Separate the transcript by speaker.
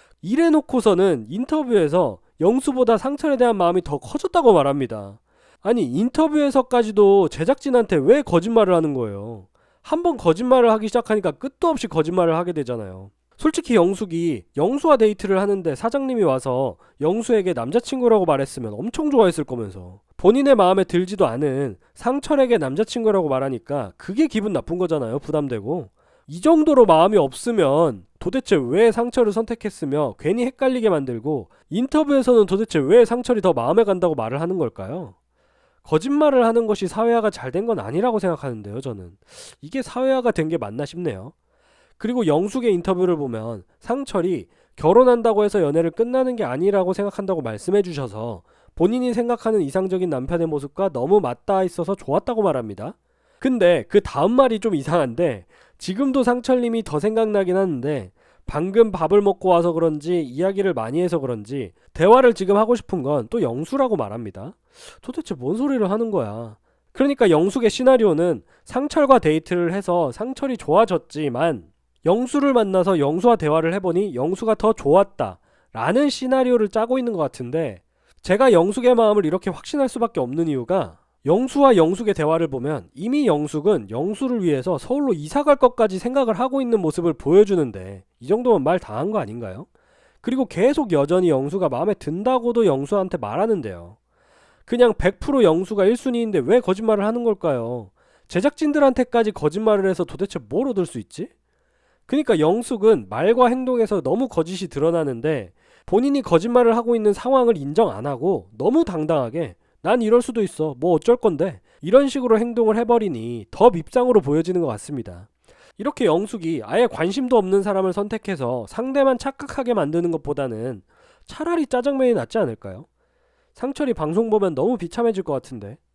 Speaker 1: 이래 놓고서는 인터뷰에서 영수보다 상철에 대한 마음이 더 커졌다고 말합니다. 아니 인터뷰에서까지도 제작진한테 왜 거짓말을 하는 거예요? 한번 거짓말을 하기 시작하니까 끝도 없이 거짓말을 하게 되잖아요. 솔직히 영숙이 영수와 데이트를 하는데 사장님이 와서 영수에게 남자친구라고 말했으면 엄청 좋아했을 거면서 본인의 마음에 들지도 않은 상철에게 남자친구라고 말하니까 그게 기분 나쁜 거잖아요. 부담되고. 이 정도로 마음이 없으면 도대체 왜 상철을 선택했으며 괜히 헷갈리게 만들고 인터뷰에서는 도대체 왜 상철이 더 마음에 간다고 말을 하는 걸까요? 거짓말을 하는 것이 사회화가 잘 된 건 아니라고 생각하는데요, 저는. 이게 사회화가 된 게 맞나 싶네요. 그리고 영숙의 인터뷰를 보면 상철이 결혼한다고 해서 연애를 끝나는 게 아니라고 생각한다고 말씀해 주셔서 본인이 생각하는 이상적인 남편의 모습과 너무 맞닿아 있어서 좋았다고 말합니다. 근데 그 다음 말이 좀 이상한데 지금도 상철님이 더 생각나긴 하는데 방금 밥을 먹고 와서 그런지 이야기를 많이 해서 그런지 대화를 지금 하고 싶은 건 또 영수라고 말합니다. 도대체 뭔 소리를 하는 거야? 그러니까 영숙의 시나리오는 상철과 데이트를 해서 상철이 좋아졌지만 영수를 만나서 영수와 대화를 해보니 영수가 더 좋았다 라는 시나리오를 짜고 있는 것 같은데 제가 영숙의 마음을 이렇게 확신할 수밖에 없는 이유가 영수와 영숙의 대화를 보면 이미 영숙은 영수를 위해서 서울로 이사 갈 것까지 생각을 하고 있는 모습을 보여주는데 이 정도면 말다한거 아닌가요? 그리고 계속 여전히 영수가 마음에 든다고도 영수한테 말하는데요. 그냥 100% 영수가 1순위인데 왜 거짓말을 하는 걸까요? 제작진들한테까지 거짓말을 해서 도대체 뭘 얻을 수 있지? 그러니까 영숙은 말과 행동에서 너무 거짓이 드러나는데 본인이 거짓말을 하고 있는 상황을 인정 안 하고 너무 당당하게 난 이럴 수도 있어. 뭐 어쩔 건데. 이런 식으로 행동을 해버리니 더 밉상으로 보여지는 것 같습니다. 이렇게 영숙이 아예 관심도 없는 사람을 선택해서 상대만 착각하게 만드는 것보다는 차라리 짜장면이 낫지 않을까요? 상철이 방송 보면 너무 비참해질 것 같은데.